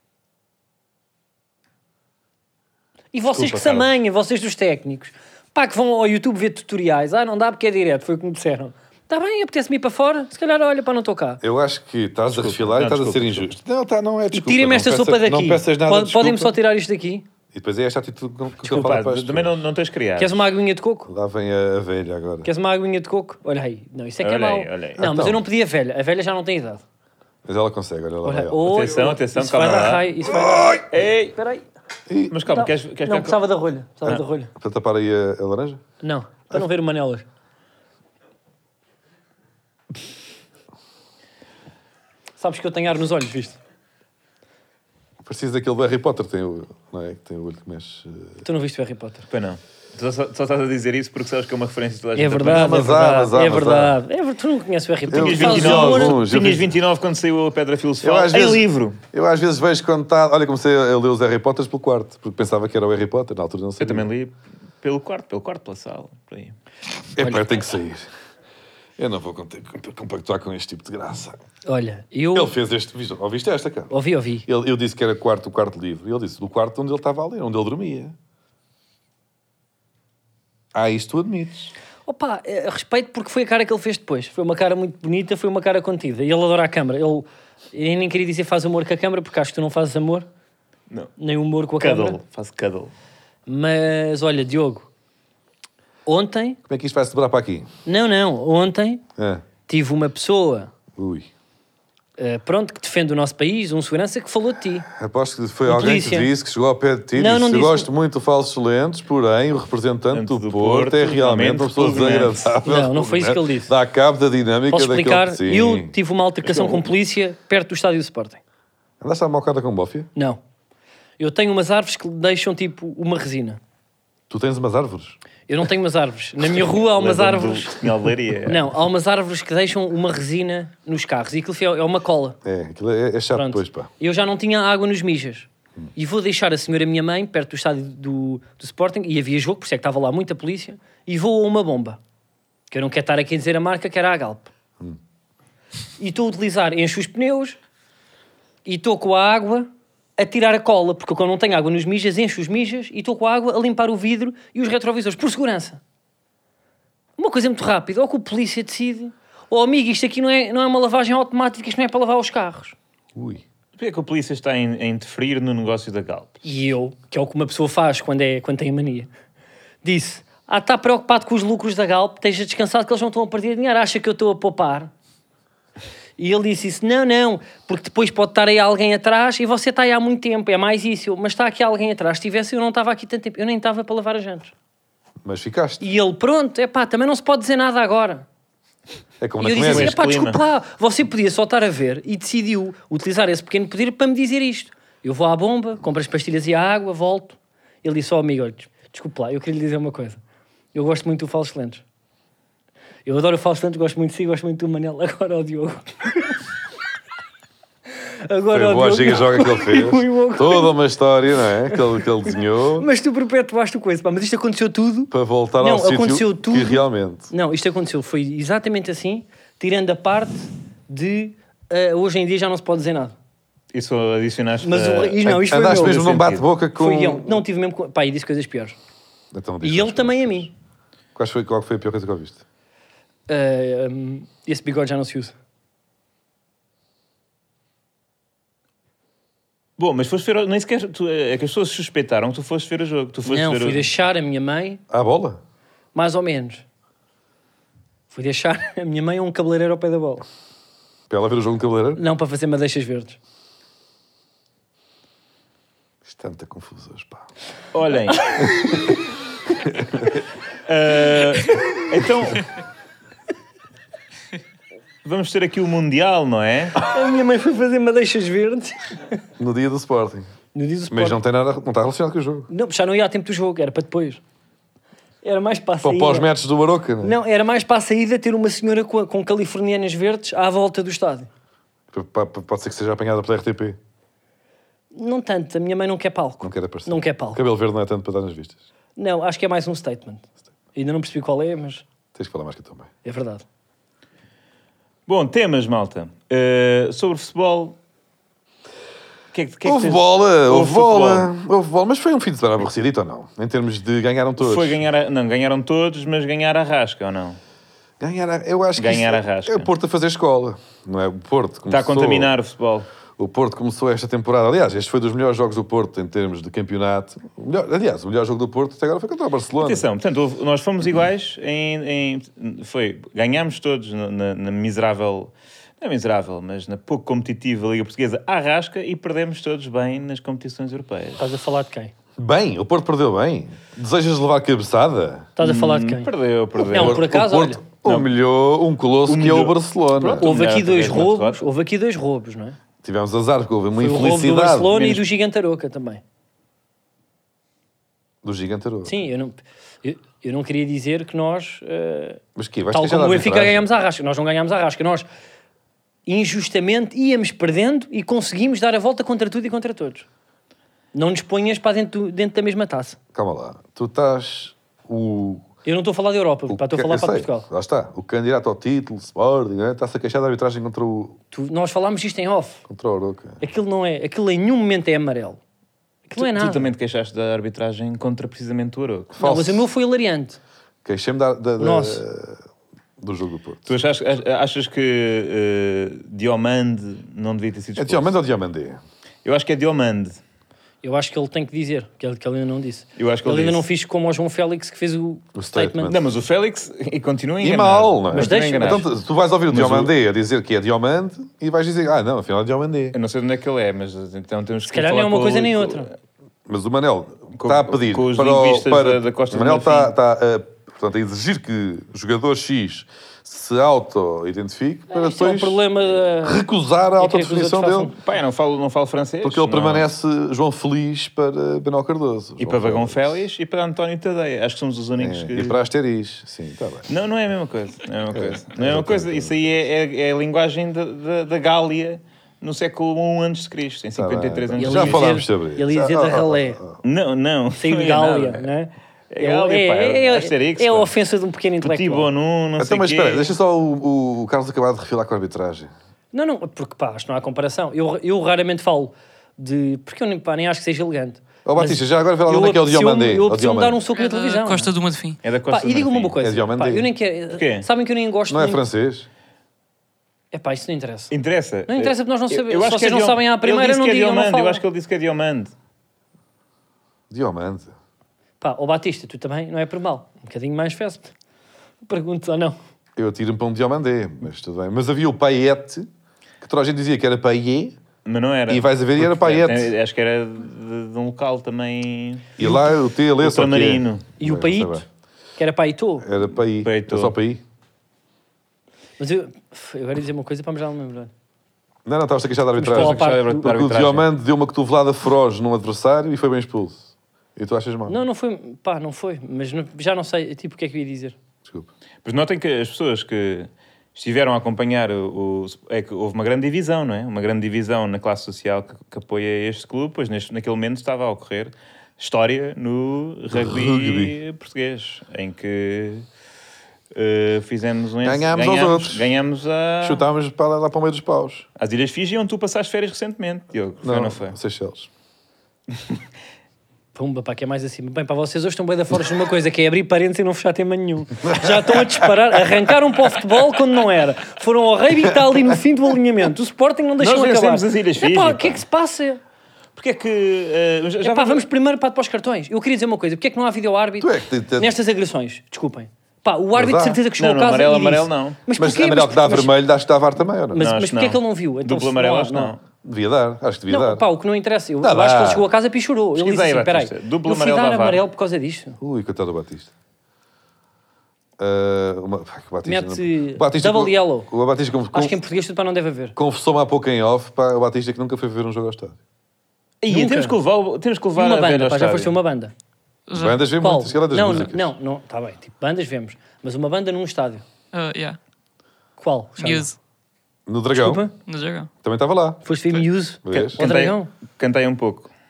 E Desculpa, vocês que se amanham, vocês dos técnicos, pá, que vão ao YouTube ver tutoriais, ah, não dá porque é direto, foi o que me disseram. Está bem, apetece-me ir para fora, se calhar, olha, pá, não estou cá. Eu acho que estás a refilar e não, estás a desculpa, ser desculpa. injusto. Não, tá, não é desculpa. Tirem-me não esta peças- sopa daqui. Não peças nada Pode- de Podem-me só desculpa. tirar isto daqui? E depois é esta atitude que eu- que eu Desculpa, falo para as também pessoas. não, não tens criado. Queres uma aguinha de coco? Lá vem a, a velha agora. Queres uma aguinha de coco? Olha aí, não, isso é que é Olha mau. aí, olha aí. Não, mas Então. eu não pedi a velha, a velha já não tem idade. Mas ela consegue, olha lá. vai Olha, ela. oi, Atenção, oi, atenção, isso vai calma dar lá. raio, isso vai dar raio. Ei, Espera aí. Ih, mas calma, Não, queres, queres não que- precisava da rolha. Precisava da rolha. Para tapar aí a, a laranja? Ah. Não, para não ver o Manelas. Sabes que eu tenho ar nos olhos, viste? Precisa daquele do Harry Potter, tem o, não é? Que tem o olho que mexe. eh. Tu não viste o Harry Potter. Pois não. Tu só, só estás a dizer isso porque sabes que é uma referência de toda a gente. É verdade, mas é verdade. há, mas há, é mas verdade. É ver- Tu não conheces o Harry Potter. Eu- Tinhas Faz vi algum. 29, alguns, eu tinhas vi- 29 quando saiu a Pedra Eu Filosofal. às Em vezes- livro. Eu às vezes vejo quando está. Olha, comecei a ler os Harry Potters pelo quarto, porque pensava que era o Harry Potter, na altura não sei. Eu também li pelo quarto, pelo quarto, pela sala. Por aí. É pá, eu tenho que sair. Eu não vou conte- compactuar com este tipo de graça. Olha, eu Um- Ele fez este. viste- Ouviste esta, cara? ouvi, ouvi. Ele, eu disse que era quarto, o quarto livro. E ele disse do quarto onde ele estava a ler, onde ele dormia. Ah, isto tu admites. Opa, eh, respeito porque foi a cara que ele fez depois. Foi uma cara muito bonita, foi uma cara contida. E ele adora a câmara. Ele eu nem queria dizer faz amor com a câmara, porque acho que tu não fazes amor, Não. nem humor com a câmara. um. Cuddle. Faz cuddle. Mas olha, Diogo, ontem Como é que isto vai se dobrar para aqui? Não, não. Ontem Ah, tive uma pessoa, ui. eh, pronto, que defende o nosso país, um segurança, que falou de ti. Aposto que foi Um alguém que te polícia. disse que chegou ao pé de ti e Não, disse não eu disse. gosto muito de falsos lentes, porém o representante Tanto do, do Porto, Porto, é realmente uma realmente pessoa repugnante." desagradável. Não, não foi isso que ele disse. Dá cabo da dinâmica Posso daquele... explicar? Sim. Eu tive uma altercação com polícia perto do estádio do Sporting. Andaste a malcada com bófia? Não. Eu tenho umas árvores que deixam tipo uma resina. Tu tens umas árvores. Eu não tenho umas árvores. Na minha rua há um umas Lembro-me do- árvores. Tinha aldearia. Não, há umas árvores que deixam uma resina nos carros e aquilo foi- é uma cola. É, aquilo é, é chato Pronto. depois, pá. Eu já não tinha água nos mijas. E vou deixar a senhora minha mãe perto do estádio do, do Sporting e havia jogo, por isso é que estava lá muita polícia. E vou a uma bomba. Que eu não quero estar aqui a dizer a marca, que era a Galp. E estou a utilizar, encho os pneus e estou com a água a tirar a cola, porque quando não tenho água nos mijas, encho os mijas e estou com a água a limpar o vidro e os retrovisores, por segurança. Uma coisa muito rápida, ou que o polícia decide, ou amigo, isto aqui não é, não é uma lavagem automática, isto não é para lavar os carros. Ui. Porquê é que a polícia está a in- a interferir no negócio da Galp? E eu, que é o que uma pessoa faz quando, é, quando tem a mania, disse: Ah, está preocupado com os lucros da Galp, esteja descansado que eles não estão a perder dinheiro, acha que eu estou a poupar. E ele disse isso: Não, não, porque depois pode estar aí alguém atrás e você está aí há muito tempo, é mais isso. Eu, Mas está aqui alguém atrás, se tivesse eu não estava aqui tanto tempo, eu nem estava para lavar as jantes. Mas ficaste. E ele: Pronto, é pá, também não se pode dizer nada agora. É como na E eu disse comédia. assim: pá, Este clima. desculpa lá, você podia só estar a ver e decidiu utilizar esse pequeno poder para me dizer isto. Eu vou à bomba, compro as pastilhas e a água, volto. Ele disse ao amigo: olha, des- desculpe lá, eu queria lhe dizer uma coisa. Eu gosto muito do Fausto Lentes. Eu adoro o Fausto Lentes, gosto muito de si, gosto muito do Manel. Agora o Diogo. Agora Foi o boa a giga Diogo. joga que ele Ui, o fez. Diogo. Toda uma história, não é? Que ele, que ele desenhou Mas tu perpetuaste o coisa, pá, mas isto aconteceu tudo. para voltar Não, ao aconteceu sítio tudo. que realmente. Não, isto aconteceu, foi exatamente assim, tirando a parte de ah, hoje em dia já não se pode dizer nada. Isso adicionaste. Mas o- a- e não, isto foi Andaste meu. mesmo nesse num bate-boca com. Foi eu. Não, tive mesmo. co- Pá, e disse coisas piores. Então, diz, E ele quais também a mim. Quais foi, qual foi a pior coisa que ouviste? Ah, hum, esse bigode já não se usa. Bom, mas foste ver. Nem sequer. tu- é que as pessoas suspeitaram que tu foste ver o jogo. Tu foste não, ver fui o... deixar a minha mãe, À Ah, bola? mais ou menos. Fui deixar a minha mãe a um cabeleireiro ao pé da bola. Para ela ver o jogo no cabeleireiro? Não para fazer madeixas verdes. Isto é tanta confusão, pá. Olhem. Ah, então. Vamos ter aqui o Mundial, não é? A minha mãe foi fazer madeixas verdes. No dia do Sporting. Não diz o Mas Sport. não, tem nada, não está relacionado com o jogo. Não, já não ia a tempo do jogo, era para depois. Era mais para a Para, para os saída. metros do Baroca, não é? Não, era mais para a saída ter uma senhora com, com californianas verdes à volta do estádio. P- p- p- Pode ser que seja apanhada pela RTP. Não tanto, a minha mãe não quer palco. Não quer aparecer. Não quer palco. Cabelo verde não é tanto para dar nas vistas. Não, acho que é mais um statement. Ainda não percebi qual é, mas Tens que falar mais que eu também. é verdade. Bom, temas, malta. Ah, sobre futebol. Que é que- que é que Houve tens- bola, houve Houve bola, houve bola. Mas foi um fim de semana aborrecidito ou não? Em termos de ganharam todos. Foi ganhar. A... Não, ganharam todos, mas ganhar a rasca ou não? Ganhar, a- eu acho que Ganhar isto a rasca. Tá é o Porto a fazer escola, não é? O Porto Está começou, a contaminar o futebol. O Porto começou esta temporada. Aliás, este foi dos melhores jogos do Porto em termos de campeonato. O melhor- aliás, o melhor jogo do Porto até agora foi contra o Barcelona. Atenção, portanto, houve- nós fomos iguais em. em- foi, ganhámos todos na, na- na miserável. Não é miserável, mas na pouco competitiva Liga Portuguesa à rasca e perdemos todos bem nas competições europeias. Estás a falar de quem? Bem, o Porto perdeu bem. Desejas levar cabeçada? Estás a falar de Hum, quem? Perdeu, perdeu. Não, por acaso, o Porto olha. humilhou um colosso que é Humilhou. o Barcelona. Pronto. Houve aqui Não, dois talvez é uma roubos, derrota. houve aqui dois roubos, não é? Tivemos azar, porque houve uma Foi o roubo do infelicidade Barcelona menos- e do Gigantaroca também. do gigante Aroca. Sim, eu não, eu, eu não queria dizer que nós, eh, Mas que vais tal queixar como o da Benfica, arbitragem? ganhámos a rasca. Nós não ganhámos a rasca. Nós, injustamente, íamos perdendo e conseguimos dar a volta contra tudo e contra todos. Não nos ponhas para dentro, do- dentro da mesma taça. Calma lá. Tu estás o Eu não estou a falar da Europa, O pá, estou a que- falar eu para sei, Portugal. Lá está. O candidato ao título, Sporting, né? está-se a queixar da arbitragem contra o, Tu- nós falámos isto em off. contra o Oroca. Aquilo não é, aquilo em nenhum momento é amarelo. Tu, Aquilo não é nada. tu também te queixaste da arbitragem contra precisamente o Aroco. Não, mas o meu foi hilariante. Queixei-me da, da- da- Nossa. do jogo do Porto. Tu achas, achas que eh, Diomande não devia ter sido É expulso? Diomande ou Diomande? Eu acho que é Diomande. Eu acho que ele tem que dizer, que ele, que ele ainda não disse. Eu acho que ele ainda disse. não fez como o João Félix que fez o, O statement. statement. Não, mas o Félix e continua E enganado. mal, não é? Mas Continua deixa- enganado. Então tu- tu vais ouvir o Mas o- Diomande a dizer que é Diomande e vais dizer, ah não, afinal é Diomande. Eu não sei de onde é que ele é, mas então temos que. Se calhar nem é uma coisa nem outra. é Mas o Manel Com- está a pedir com os para, o, linguistas para da- da Costa o Manel tá- do está, Marfim. está a, portanto, a exigir que o jogador X se auto-identifique para Isto é um depois problema. eh, recusar a eu queria que os outros autodefinição façam- dele. Pai, eu não falo, não falo francês. Porque ele não- permanece João Feliz para Benal Cardoso. E para Vagão Félix e para António Tadeia. Acho que somos os únicos que. É, E para Asteris. Sim, está bem. Não, não é a mesma coisa. Não é a mesma coisa. Não é a mesma coisa. Isso aí é, é- é a linguagem da, da, da Gália no século um I a.C., em 53 bem, anos. tá ele Já ia falámos dizer- sobre isso. Ele ia dizer Ah, da ah, ralé. Não, não. Saiu de Gália, não é? É Gália, é, pá, é, é é- Asterix, é a pá. ofensa de um pequeno Petit intelectual. Bonon, não Então, sei mas quê. espera, deixa só o, o Carlos acabar de refilar com a arbitragem. Não, não, porque pá, acho que não há comparação. Eu, eu raramente falo de. Porque eu nem, pá, nem acho que seja elegante. Ó Batista, já agora vê lá eu onde é que é o Diomandé. Eu O preciso Diomandé. dar um soco na É da televisão. Costa do Marfim. É da Pá, Costa e diga-me uma É coisa. Diomandé. pá, eu nem quero. Porquê? Sabem que eu nem gosto. Não é muito- francês? É pá, isso não interessa. Interessa. Não interessa, porque nós não Eu- sabemos. eu Se acho que é vocês não Diom- sabem à ele primeira, disse não que é digam, não Diomande, Eu falam. acho que ele disse que é Diomande. Diomande. Pá, ó Batista, tu também não é por mal. Um bocadinho mais festa. Pergunto ou não. Eu atiro-me para um Diomandé, mas tudo bem. Mas havia o Paiete, que toda a gente dizia que era Paié, Mas não era. E vais a ver, e era Porque, Paiete. é, Acho que era de, de um local também. e lá o T lê só que é. Ultramarino. E o Não sei Paito, bem. que era Paito. Era Paí. Paito. Era só Paí. Mas eu. eu agora ia dizer uma coisa para me já não lembrar. Não, não, estavas a queixar da para arbitragem. lá para- Gostava de Porque o arbitragem. Diomande deu uma cotovelada feroz num adversário e foi bem expulso. E tu achas mal? Não, não foi. Pá, não foi. Mas não- já não sei. Tipo, o que é que eu ia dizer? Desculpa. Pois notem que as pessoas que estiveram a acompanhar o, o- é que houve uma grande divisão, não é? Uma grande divisão na classe social que, que apoia este clube, pois neste, naquele momento estava a ocorrer história no rugby, Rugby. português, em que eh, fizemos um Ganhámos aos outros. ganhámos a, Chutámos para lá, lá para o meio dos paus. às Ilhas Fiji, onde tu passaste férias recentemente, Diogo. Foi ou não foi? Seychelles. Pumba, pá, que é mais acima. Bem, para vocês hoje estão bem da força numa coisa, que é abrir parênteses e não fechar tema nenhum. Já estão a disparar, arrancaram para o futebol quando não era. Foram ao Rei Vitali no fim do alinhamento. O Sporting não deixou Nós acabar. vencemos as Ilhas É pá, Fiji, o que é pá. que se passa? Porque é que... eh, já, já Epá, vamos primeiro para, para os cartões. Eu queria dizer uma coisa: porque é que não há vídeo-árbitro Tu é que te- te- nestas agressões? Desculpem. Pá, o árbitro há. de certeza que chegou Não, ao não, caso amarelo, e disse, amarelo não. Mas, Mas porquê? amarelo que dá mas, vermelho, dás que dá VAR também, ou não? Mas, Não, mas acho porquê é não. que ele não viu? Então, Duplo se não há, amarelo, acho não há. não. Devia dar, acho que devia Não, dar. pá, o que não interessa. Eu, Dá eu acho lá. que ele chegou a casa e chorou. Ele Pesquisa disse aí, assim: peraí, Batista. Duplo eu fui amarelo dar dá VAR." amarelo por causa disto. Ui, coitado do Batista. Ah, uma... Ai, que o Batista Mete o Batista double com- yellow. O Batista como- Acho que é em conf- português tudo para não deve haver. confessou-me há pouco em off, pá, o Batista que nunca foi ver um jogo ao estádio. Ih, Nunca. temos que levar, o- temos que E levar então. uma a ver banda, ao pá, já estádio. foste uma banda. Já. Bandas vê Qual? muitas, se calhar das Não, músicas. não, não, está bem. Tipo, bandas vemos. Mas uma banda num estádio. Ah, yeah. Qual? Chama. Muse, No Dragão, Desculpa? no Dragão. também estava lá. Foste ver Muse. Vês? Ao dragão? cantei um pouco.